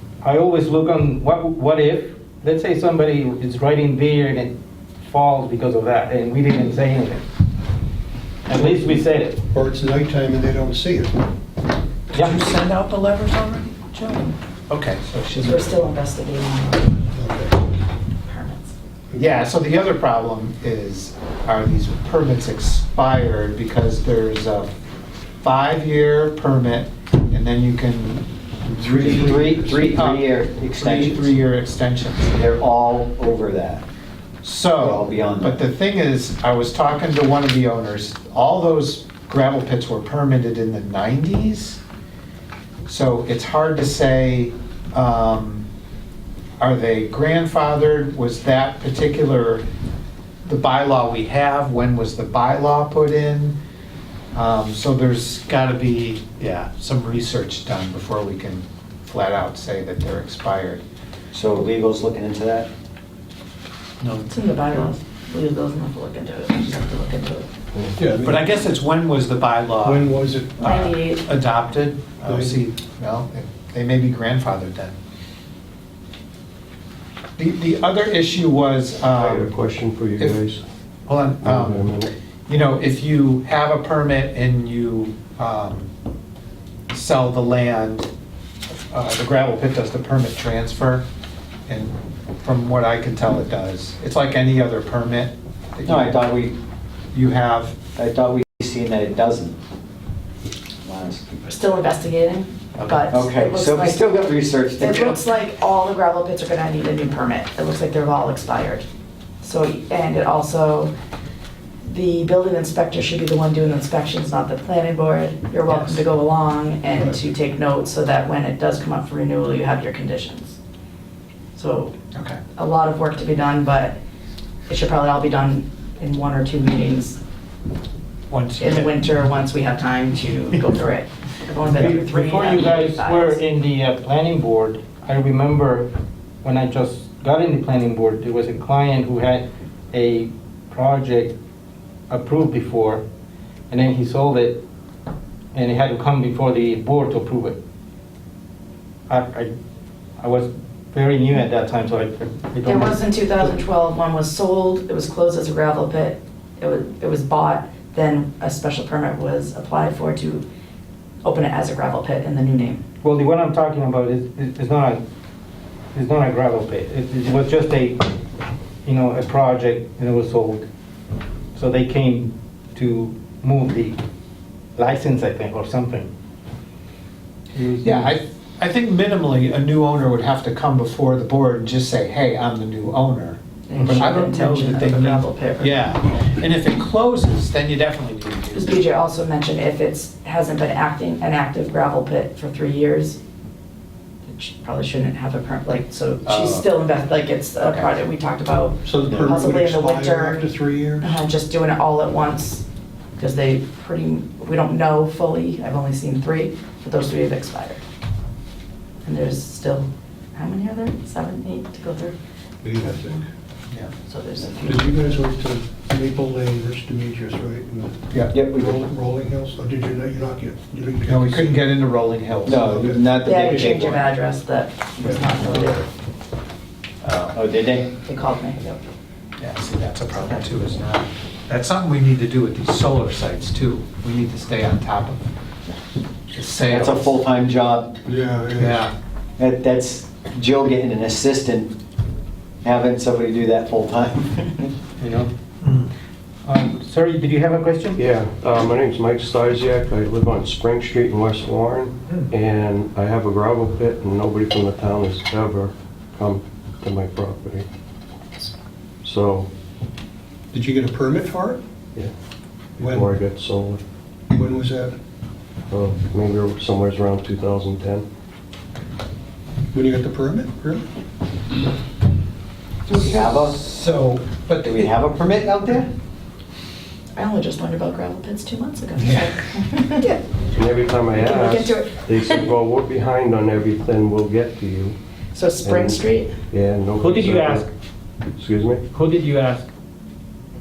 I always look on what, what if, let's say somebody is riding there and it falls because of that, and we didn't say anything. At least we said it. Or it's nighttime and they don't see it. Did you Yeah, send out the letters already, Joe? Okay, so she's, We're still investigating our Okay. permits. yeah, so the other problem is, are these permits expired? Because there's a five-year permit, and then you can. Three. Three, three, up- three-year three- extensions. Three-year extensions. They're all over that. So, Well, beyond but that. the thing is, I was talking to one of the owners, all those gravel pits were permitted in the nineties. So it's hard to say, um, are they grandfathered? Was that particular, the bylaw we have, when was the bylaw put in? Um, so there's gotta be, yeah, some research done before we can flat out say that they're expired. So legal's looking into that? No, It's in the bylaws. We don't have to look into it. We just have to look into it. Yeah, But I guess it's when was the bylaw? When was it? uh, 98. Adopted? Um, Oh, Ninety. see, well, they may be grandfathered then. The, the other issue was, I have a um, question for you if- guys. hold on, Wait a um, minute. you know, if you have a permit and you um, sell the land, uh, the gravel pit does the permit transfer, and from what I can tell, it does. It's like any other permit that No, I thought we, you have. I thought we seen that it doesn't. Honest. We're still investigating, but it Okay, looks so we like, still got research to it looks do. like all the gravel pits are gonna need a new permit. It looks like they're all expired. So, and it also, the building inspector should be the one doing inspections, not the planning board. You're welcome Yes. to go along and to take notes so that when it does come up for renewal, you have your conditions. So Okay. a lot of work to be done, but it should probably all be done in one or two meetings Once you in the get- winter, once we have time to go through it. Everyone's been through three. before you guys were in the uh, planning board, I remember when I just got in the planning board, there was a client who had a project approved before, and then he sold it, and it had to come before the board to approve it. I, I, I was very new at that time, so I. I There don't know. was in 2012, one was sold, it was closed as a gravel pit, it was, it was bought, then a special permit was applied for to open it as a gravel pit in the new name. Well, the one I'm talking about is, is is not, is not a gravel pit. It it was just a, you know, a project and it was sold. So they came to move the license, I think, or something. Yeah, I, I think minimally, a new owner would have to come before the board and just say, hey, I'm the new owner. And But I show the don't know intention that of they the need- gravel pit. Yeah, and if it closes, then you definitely need to Because do. BJ also mentioned if it's, hasn't been acting, an active gravel pit for three years, it sh- probably shouldn't have a permit, like, so Oh. she's still invested, like, it's a Okay. project we talked about. Uh, So the permit would possibly in the expire winter. after three years? uh, Just doing it all at once, because they pretty, we don't know fully, I've only seen three, but those three have expired. And there's still, how many are there? Seven, eight to go through? Yeah, I think. Yeah. So there's a Did you few. guys went to Maple Lane, Rich Demetrius, right? and Yeah. Yep, we Roll- did. Rolling Hills, or did you, no, you're not get? you didn't get No, we to couldn't see- get into Rolling Hills. No, not the They had a big change big of one. address that was not noted. Oh, did they? They called me. Yeah, see, that's a problem too, is not, that's something we need to do with these solar sites too. We need to stay on top of the sales. That's a full-time job. Yeah, yeah. Yeah, That, that's Jill getting an assistant, having somebody do that full-time. You know? Mm-hmm. Um, Sorry, did you have a question? Yeah, uh, my name's Mike Stasiak. I live on Spring Street in West Warren, and I have a gravel pit, and nobody from the town has ever come to my property. So, Did you get a permit for it? yeah, before I When, got sold, when was that? uh, maybe somewhere around 2010. When you got the permit, really? Do we have a, so, but. do we have a permit out there? I only just learned about gravel pits two months ago. Yeah. And every time We I can look ask, into it. they said, well, we're behind on everything, we'll get to you. So Spring Street, Yeah, no. Who did you ask? Excuse me? Who did you ask?